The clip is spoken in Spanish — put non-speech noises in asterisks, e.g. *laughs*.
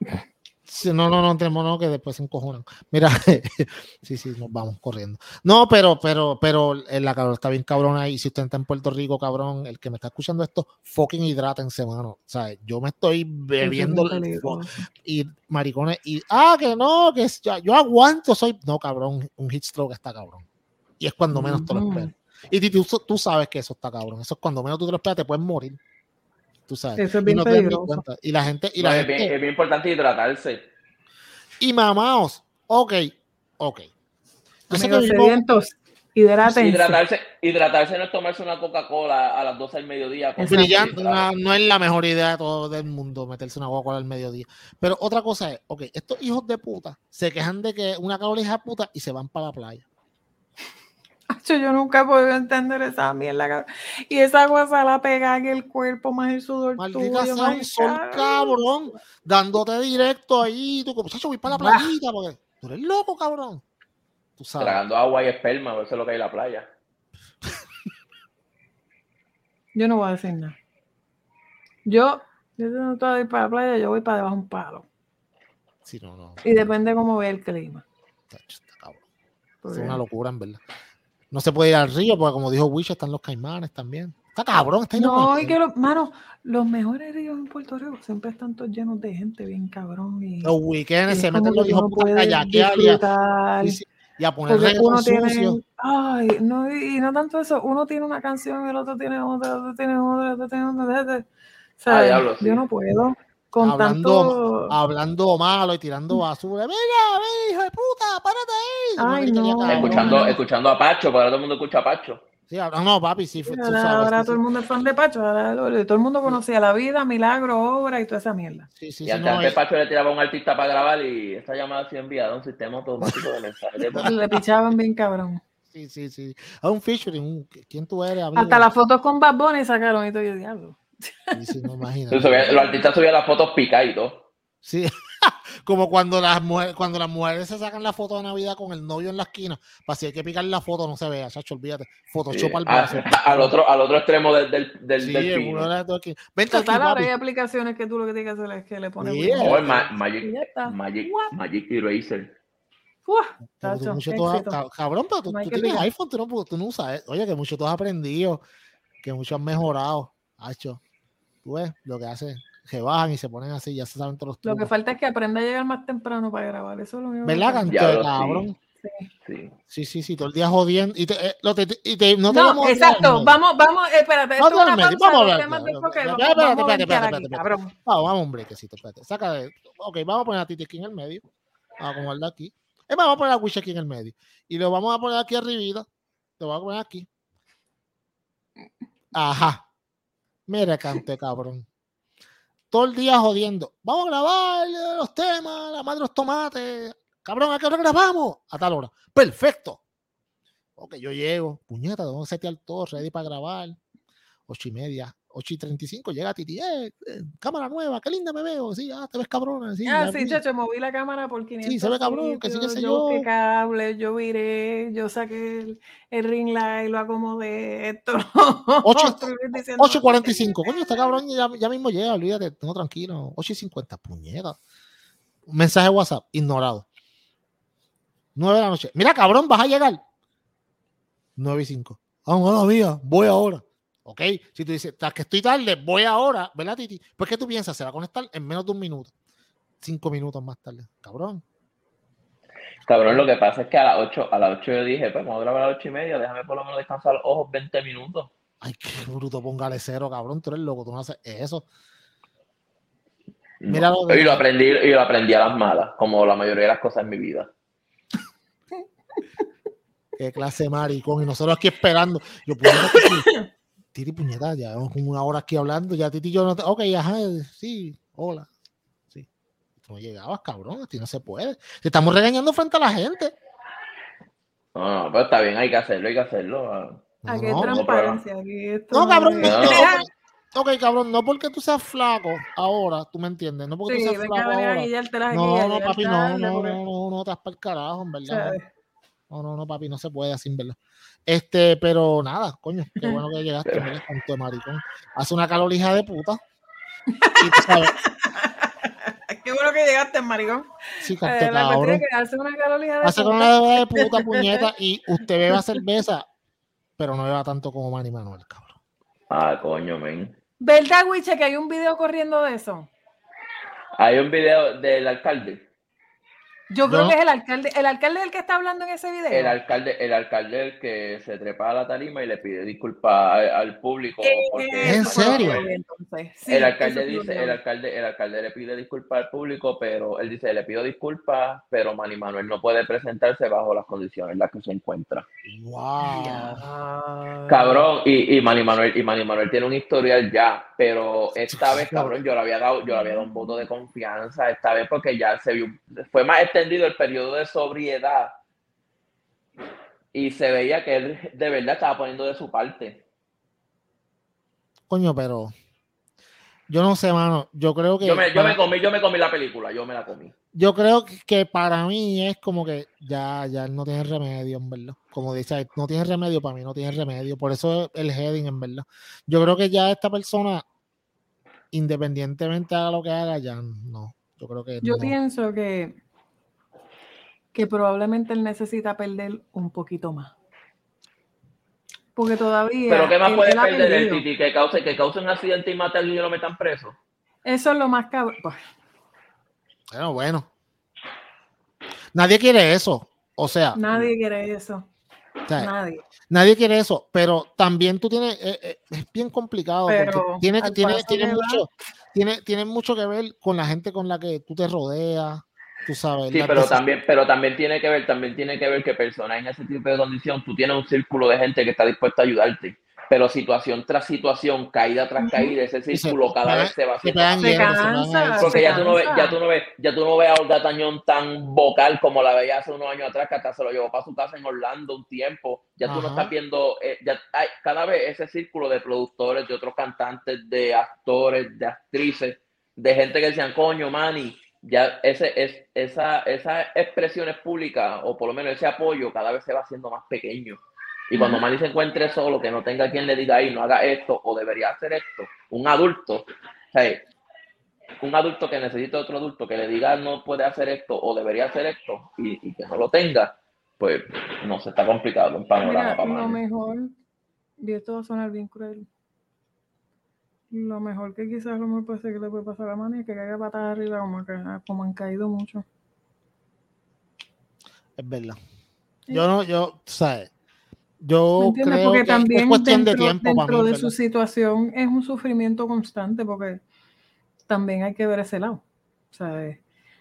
No, no, no, tenemos no, que después se encojonan. Mira, *laughs* sí, sí, nos vamos corriendo. No, pero, pero, pero eh, la cabrón está bien cabrona y si usted está en Puerto Rico, cabrón, el que me está escuchando esto, fucking hidrátense, mano. O sea, yo me estoy bebiendo es y maricones y ah que no que es- ya- yo aguanto soy no cabrón un heat stroke está cabrón y es cuando menos te lo esperas y tú- tú sabes que eso está cabrón eso es cuando menos tú te lo esperas te puedes morir tú sabes Eso es y bien no te das ni peligroso. cuenta. y la gente y No, la es, bien, gente es bien importante hidratarse. y mamaos ok ok yo sé que Amigos vivimos-. Hidratarse, hidratarse no es tomarse una Coca-Cola a las 12 del mediodía. con- brillante, no, no es la mejor idea de todo del mundo meterse una Coca-Cola al mediodía. Pero otra cosa es, ok, estos hijos de puta se quejan de que una cabra hija de puta y se van para la playa. Yo nunca he podido entender esa mierda. Y esa cosa la pega en el cuerpo más el sudor Maldita tuyo, sea my un sol God. cabrón, dándote directo ahí. Tú, como, chacho, voy para la playita porque tú eres loco, cabrón. Tú sabes. Tragando agua y esperma, eso es lo que hay en la playa. *laughs* Yo no voy a decir nada. Yo, yo no estoy ir para la playa, yo voy para debajo de un palo. Sí, no, no. Y depende cómo ve el clima. chacho, está cabrón. Es una locura, en verdad. No se puede ir al río porque, como dijo Wish, están los caimanes también. Está cabrón, está No, y que los, mano, los mejores ríos en Puerto Rico siempre están todos llenos de gente bien cabrón. Y, Los weekends y se meten los hijos uno puta a puede kayakear y sí, y a poner uno tiene, ay, no, y y no tanto eso, uno tiene una canción, el otro tiene otra, el otro tiene otra, el otro tiene otra, o sea, Ah, diablo, sí. yo no puedo con Hablando- tanto, hablando malo y tirando basura. Mira, mira, hijo de puta, párate ahí. Ay, no. Escuchando, no. escuchando a Pacho, porque ahora todo el mundo escucha a Pacho. Sí, ahora no, papi, sí. Ahora, sabes, ahora sí, todo el mundo es fan de Pacho. ahora todo el mundo conocía la vida, milagro, obra y toda esa mierda. Sí, sí, Y sí, antes, no, antes eh, Pacho le tiraba a un artista para grabar y esta llamada sido enviada a un sistema automático de mensajes. Le pichaban bien cabrón. sí, sí, sí. A un featuring, ¿quién tú eres, amigo? Hasta las fotos con Bad Bunny sacaron y todo yo diablo. Sí, sí, no imagino. Los artistas subían las fotos picadas y todo. Sí, *laughs* como cuando las mujeres, cuando las mujeres se sacan la foto de Navidad con el novio en la esquina, para si hay que picar la foto, no se vea, chacho, olvídate. Photoshop Sí, al a- brazo. *laughs* al, otro, al otro extremo del, del, del, Sí, del en pino. uno de las dos aquí. Vente aquí, ahora hay aplicaciones que tú lo que tienes que hacer es que le pones. Yeah. Oh, ma- Magic. Magic? Magic Eraser. Cabrón, pero tú, tú tienes iPhone, tú no, tú no usas. eh. Oye, que mucho tú has aprendido, que mucho has mejorado. Hacho, tú ves lo que hace, que bajan y se ponen así, ya se saben todos los Lo que trucos. falta es que aprenda a llegar más temprano para grabar. Eso es lo que ¿Verdad, canto de sí. cabrón? Sí. Sí, sí, sí, todo el día jodiendo. Y te, eh, lo te- y te- no te No, vamos a exacto. Vamos, vamos, eh, espérate. Vamos Esto es vamos a Vamos, espérate, vamos a espérate, brincar espérate, espérate. cabrón. Vamos, vamos, un brequecito, espérate. Saca de. Ok, vamos a poner a Titi aquí en el medio. Vamos a acomodarla aquí. Es más, vamos a poner a Wish aquí en el medio. Y lo vamos a poner aquí arribita. Lo voy a poner aquí. Ajá. Mira, cante, cabrón. Todo el día jodiendo. Vamos a grabar los temas, la madre de los tomates. Cabrón, ¿a qué hora grabamos? A tal hora. Perfecto. Ok, yo llego. Puñeta, tengo que setear todo ready para grabar. Ocho y media. 8 y 35 llega Titi, eh, eh, cámara nueva, qué linda me veo, sí, ah, te ves cabrón, sí, Ah, sí, vi". chacho, moví la cámara por 500 se ve cabrón, que sí, sitios, sé yo yo. cable, yo viré, yo saqué el, el ring light, lo acomodé, esto. Ocho- otro, y *laughs* diciendo, 8.45, coño, este cabrón ya, ya mismo llega, olvídate, tengo tranquilo. 8.50, puñeta. Mensaje WhatsApp, ignorado. 9 de la noche. Mira, cabrón, vas a llegar. 9 y 5. Ah, mala mía, voy ahora. Ok, si tú dices, tras que estoy tarde, voy ahora, ¿verdad, Titi? Pues, ¿qué tú piensas? Se va a conectar en menos de un minuto. Cinco minutos más tarde. Cabrón. Cabrón, lo que pasa es que a las 8, a las 8 yo dije, pues vamos a grabar a las 8 y media, déjame por lo menos descansar los ojos 20 minutos. Ay, qué bruto, póngale cero, cabrón. Tú eres loco, tú no haces eso. No. Mira lo que- Y lo aprendí, y lo aprendí a las malas, como la mayoría de las cosas en mi vida. Qué clase de maricón. Y nosotros aquí esperando. Yo, Titi, *laughs* Titi, puñeta, ya llevamos como una hora aquí hablando. Ya Titi y yo no te... Ok, ajá, sí, hola. Sí. Tú no llegabas, cabrón. A ti no se puede. Te estamos regañando frente a la gente. No, no, pero está bien, hay que hacerlo, hay que hacerlo. ah. Aquí No, hay no, transparencia. Aquí esto No, cabrón, no, Ok, cabrón, no porque tú seas flaco ahora, tú me entiendes. No porque Sí, tú seas flaco ahora. No, no, papi, no, no, no, no, no, te vas para el carajo, en verdad. No, no, no, papi, no se puede así, en verdad. Este, pero nada, coño, qué bueno que llegaste, Pero- ¿verdad? Tanto de maricón. Hace una calorija de puta. Y tú sabes, *laughs* Qué bueno que llegaste, maricón. sí, Eh, canto, la cabrón. es que hace una calorija de Hace con puta. una de puta puñeta *laughs* y usted beba cerveza, pero no beba tanto como Manny Manuel, cabrón. Ah, coño, men. ¿Verdad, Wiche, que hay un video corriendo de eso? Hay un video del alcalde. Yo creo No. que es el alcalde. ¿El alcalde es el que está hablando en ese video? El alcalde, el alcalde el que se trepa a la tarima y le pide disculpas al, al público porque ¿En serio? entonces. Sí, el alcalde dice, el alcalde, el alcalde le pide disculpas al público, pero él dice, le pido disculpas, pero Manny Manuel no puede presentarse bajo las condiciones en las que se encuentra. Wow. Cabrón, y, y Manny Manuel, y Manny Manuel tiene un historial ya, pero esta vez, cabrón, yo le había dado, yo le había dado un voto de confianza esta vez porque ya se vio, fue más extendido el periodo de sobriedad y se veía que él de verdad estaba poniendo de su parte. Coño, pero yo no sé, mano. Yo creo que Yo me, yo para- me comí, yo me comí la película, yo me la comí. yo creo que- para mí es como que ya, ya él no tiene remedio, en verdad. Como dice, no tiene remedio para mí, no tiene remedio. Por eso el heading, en verdad. Yo creo que ya esta persona, independientemente haga lo que haga, ya no. Yo creo que Yo no. pienso que, que probablemente él necesita perder un poquito más. Porque todavía. Pero ¿qué más él- puede él perder el. Titi? Que cause, que cause un accidente y mate a alguien y lo metan preso. Eso es lo más cabrón. Pues, Bueno, bueno. Nadie quiere eso. O sea, Nadie quiere eso. o sea, Nadie. Nadie quiere eso, pero también tú tienes, eh, eh, es bien complicado, porque Pero tiene, tiene, tiene mucho, tiene, tiene mucho que ver con la gente con la que tú te rodeas, tú sabes. Sí, pero también, pero también tiene que ver, también tiene que ver que personas en ese tipo de condición, tú tienes un círculo de gente que está dispuesta a ayudarte. Pero situación tras situación, caída tras caída, ese círculo cada vez se va haciendo Porque ya tú, no ves, ya, tú no ves, ya tú no ves a Olga Tañón tan vocal como la veía hace unos años atrás, que hasta se lo llevó para su casa en Orlando un tiempo. Ya tú no estás viendo, eh, ya hay, cada vez ese círculo de productores, de otros cantantes, de actores, de actrices, de gente que decían, coño, Manny, ya ese, es, esa, esas expresiones públicas, o por lo menos ese apoyo, cada vez se va haciendo más pequeño. Y cuando Manny se encuentre solo, que no tenga quien le diga ahí, no haga esto o debería hacer esto, un adulto, un adulto que necesita otro adulto que le diga no puede hacer esto o debería hacer esto y, que no lo tenga, pues no se está complicado el panorama para Lo mejor, y esto va a sonar bien cruel, lo mejor que quizás lo mejor puede ser que le puede pasar a Manny es que caiga patada arriba como, que, como han caído mucho. Es verdad. Yo no, yo, ¿sabes? Yo creo que también es cuestión dentro, de tiempo. Dentro de su situación es un sufrimiento constante porque también hay que ver ese lado. ¿sabes?